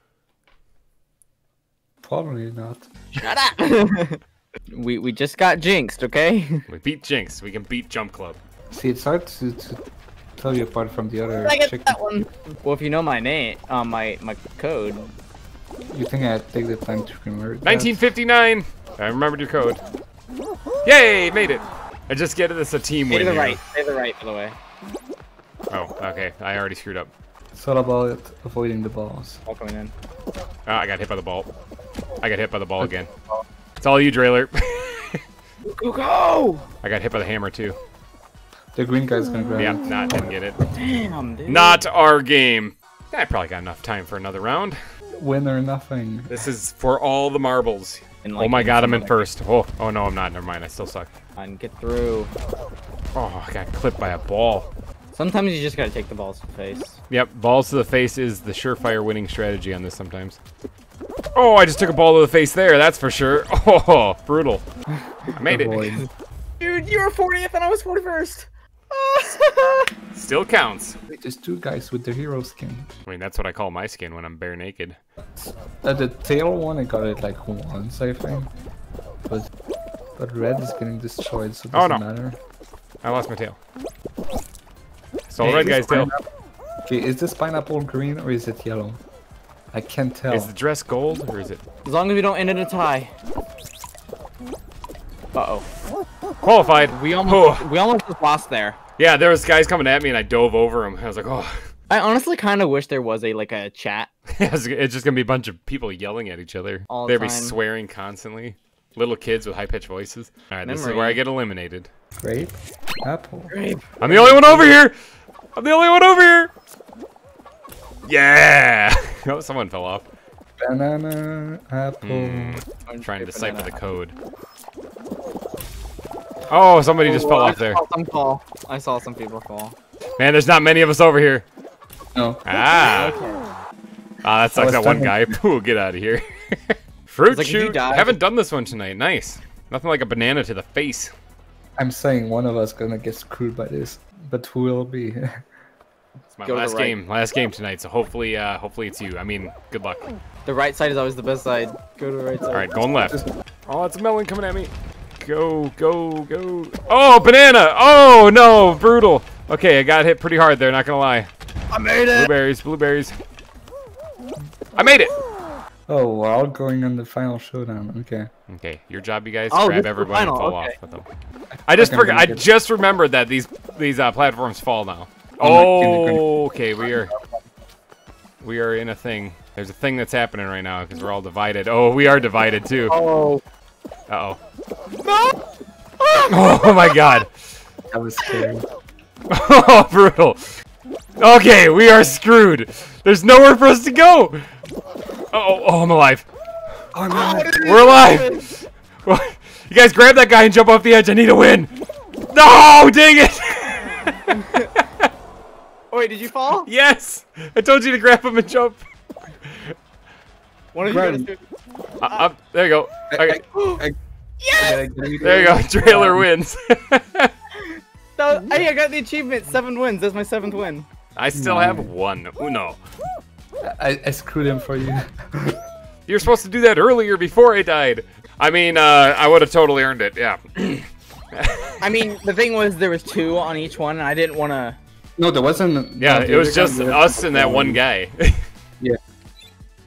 Probably not. Shut up. we we just got jinxed, okay? We beat Jinx. We can beat Jump Club. See, it's hard to, to tell you apart from the other I get chicken. that one. Well, if you know my name, um, my my code. You think I'd take the time to convert that? 1959. I remembered your code. Yay, made it. I just get it. It's a team Stay win. to the here. right. Stay the right, by the way. Oh, okay. I already screwed up. It's all about avoiding the balls. All coming in. Oh, I got hit by the ball. I got hit by the ball again. It's all you, Draylor. Go go! I got hit by the hammer too. The green guy's gonna grab Yeah, it. not didn't get it. Damn, dude. Not our game. I probably got enough time for another round. Win or nothing. This is for all the marbles. And, oh my god, I'm in first. Oh, oh no, I'm not. Never mind. I still suck. other- Get through. Oh, I got clipped by a ball. Sometimes you just gotta take the balls to the face. Yep, balls to the face is the surefire winning strategy on this sometimes. Oh, I just took a ball to the face there, that's for sure. Oh, brutal. I made it. Dude, you were 40th and I was 41st. Still counts. Wait, there's two guys with the hero skin. I mean, that's what I call my skin when I'm bare naked. Uh, the tail one, I got it like once, I think. But but red is getting destroyed, so it Oh, doesn't no. matter. I lost my tail. Stole Hey, red guy's tail. Okay, is this pineapple green or is it yellow? I can't tell. Is the dress gold or is it As long as we don't end in a tie. Uh oh. qualified? We almost Oh. we almost just lost there. Yeah, there was guys coming at me and I dove over them. I was like, oh, I honestly kind of wish there was a like a chat. it's it's just gonna be a bunch of people yelling at each other. All the They'd be time. swearing constantly. Little kids with high pitched voices. All right, this is where I get eliminated. Grape? Apple? Grape. I'm the only one over here. I'm the only one over here. Yeah. oh, someone fell off. Banana, apple. Hmm. I'm trying to decipher the code. Oh, somebody just fell I off there. saw some fall. I saw some people fall. Man, there's not many of us over here. No. Ah. Ah, that sucks. That one done. guy. Pooh, get out of here. Fruit like, shoot. die- Haven't done this one tonight. Nice. Nothing like a banana to the face. I'm saying one of us gonna get screwed by this, but who will be? It's my Go last right. game. Last game tonight. So hopefully, uh, hopefully it's you. I mean, good luck. The right side is always the best side. Go to the right side. All right, going left. Oh, it's a melon coming at me. Go, go, go. Oh, banana. Oh, no. Brutal. Okay, I got hit pretty hard there, not gonna lie. I made it. Blueberries, blueberries. I made it. oh, we're all going on the final showdown. Okay. Okay, your job, you guys. Oh, grab this is everyone and fall okay. off with them. I just Fucking forgot. I just remembered that these these uh, platforms fall now. I'm not kidding, Oh, okay. We are we are in a thing. There's a thing that's happening right now because we're all divided. Oh, we are divided too. Oh. Uh oh. Oh my god. That was scary. Oh, brutal. Okay, we are screwed. There's nowhere for us to go. Oh, oh, I'm alive. Oh, no. We're alive. You guys grab that guy and jump off the edge. I need a win. No, dang it. Oh, wait, did you fall? yes. I told you to grab him and jump. One of Grab you him. guys do. Uh, there you go. Okay, Yes! there you go. Draylor wins. No, hey, I got the achievement. Seven wins. That's my seventh win. I still have one. Uno. I, I screwed him for you. You're supposed to do that earlier before I died. I mean, uh, I would have totally earned it. Yeah. I mean, the thing was there was two on each one, and I didn't want to. No, there wasn't. Yeah, it was just us and that one guy. Yeah.